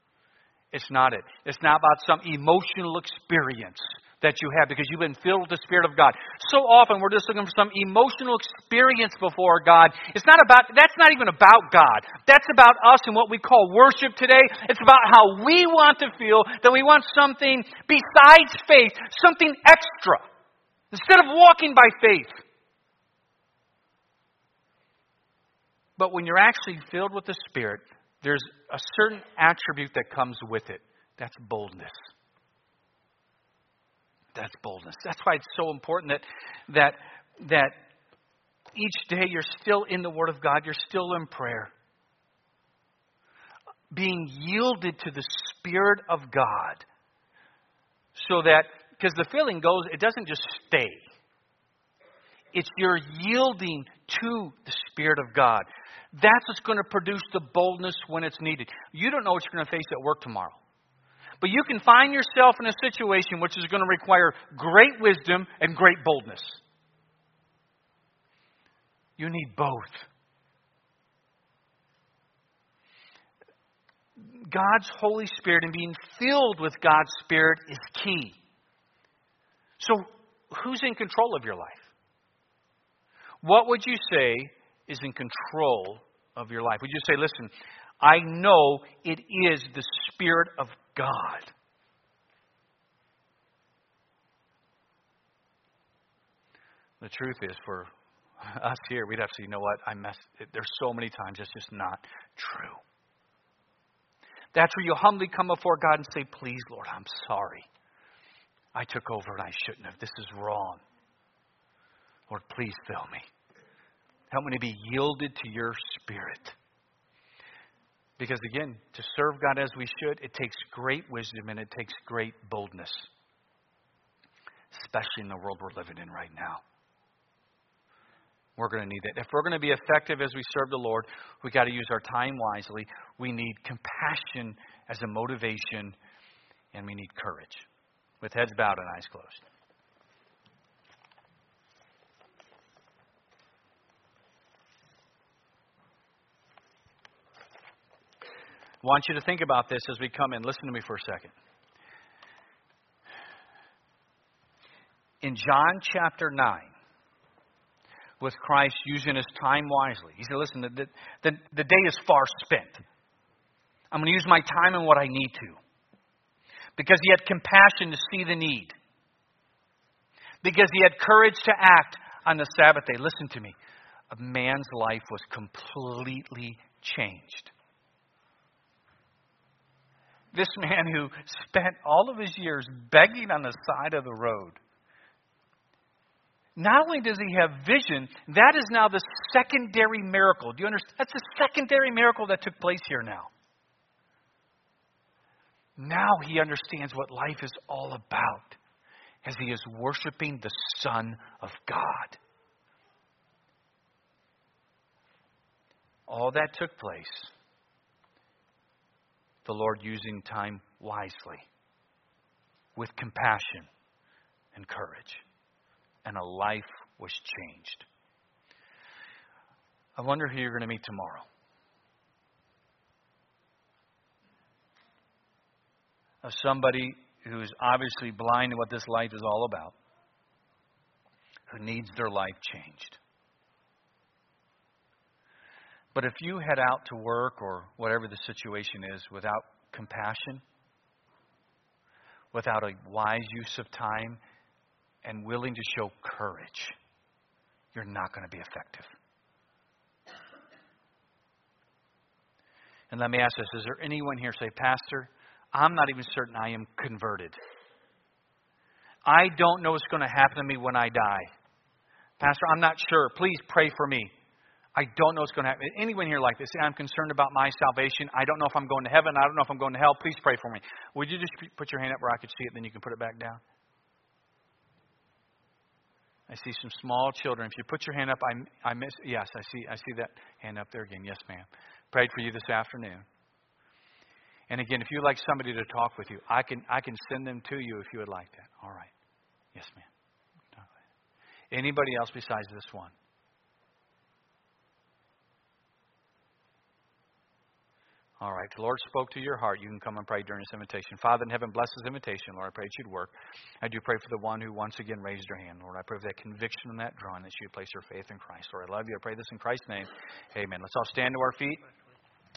It's not it. It's not about some emotional experience that you have because you've been filled with the Spirit of God. So often we're just looking for some emotional experience before God. It's not about, that's not even about God. That's about us and what we call worship today. It's about how we want to feel that we want something besides faith, something extra. Instead of walking by faith, But when you're actually filled with the Spirit, there's a certain attribute that comes with it. That's boldness. That's boldness. That's why it's so important that that that each day you're still in the Word of God, you're still in prayer. Being yielded to the Spirit of God. So that, because the feeling goes, it doesn't just stay. It's your yielding to the Spirit of God. That's what's going to produce the boldness when it's needed. You don't know what you're going to face at work tomorrow. But you can find yourself in a situation which is going to require great wisdom and great boldness. You need both. God's Holy Spirit and being filled with God's Spirit is key. So, who's in control of your life? What would you say is in control of your life? Would you say, listen, I know it is the Spirit of God? The truth is, for us here, we'd have to say, you know what? I messed. There's so many times it's just not true. That's where you humbly come before God and say, Please, Lord, I'm sorry. I took over and I shouldn't have. This is wrong. Lord, please fill me. Help me to be yielded to your spirit. Because again, to serve God as we should, it takes great wisdom and it takes great boldness, especially in the world we're living in right now. We're going to need it. If we're going to be effective as we serve the Lord, we got to use our time wisely. We need compassion as a motivation, and we need courage. With heads bowed and eyes closed. I want you to think about this as we come in. Listen to me for a second. In John chapter 9, with Christ using his time wisely. He said, Listen, the, the, the day is far spent. I'm going to use my time in what I need to. Because he had compassion to see the need. Because he had courage to act on the Sabbath day. Listen to me. A man's life was completely changed. This man who spent all of his years begging on the side of the road not only does he have vision, that is now the secondary miracle. Do you understand? That's a secondary miracle that took place here now. Now he understands what life is all about as he is worshiping the Son of God. All that took place, the Lord using time wisely, with compassion and courage and a life was changed. I wonder who you're going to meet tomorrow. Of somebody who is obviously blind to what this life is all about, who needs their life changed. But if you head out to work or whatever the situation is without compassion, without a wise use of time, and willing to show courage, you're not going to be effective. And let me ask this Is there anyone here say, Pastor, I'm not even certain I am converted? I don't know what's going to happen to me when I die. Pastor, I'm not sure. Please pray for me. I don't know what's going to happen. Anyone here like this? I'm concerned about my salvation. I don't know if I'm going to heaven. I don't know if I'm going to hell. Please pray for me. Would you just put your hand up where I could see it, then you can put it back down? I see some small children. If you put your hand up, I, I miss. Yes, I see. I see that hand up there again. Yes, ma'am. Prayed for you this afternoon. And again, if you'd like somebody to talk with you, I can I can send them to you if you would like that. All right. Yes, ma'am. Anybody else besides this one? All right. The Lord spoke to your heart. You can come and pray during this invitation. Father in heaven, bless this invitation. Lord, I pray that you'd work. I do pray for the one who once again raised their hand. Lord, I pray for that conviction and that drawing that she would place her faith in Christ. Lord, I love you. I pray this in Christ's name. Amen. Let's all stand to our feet.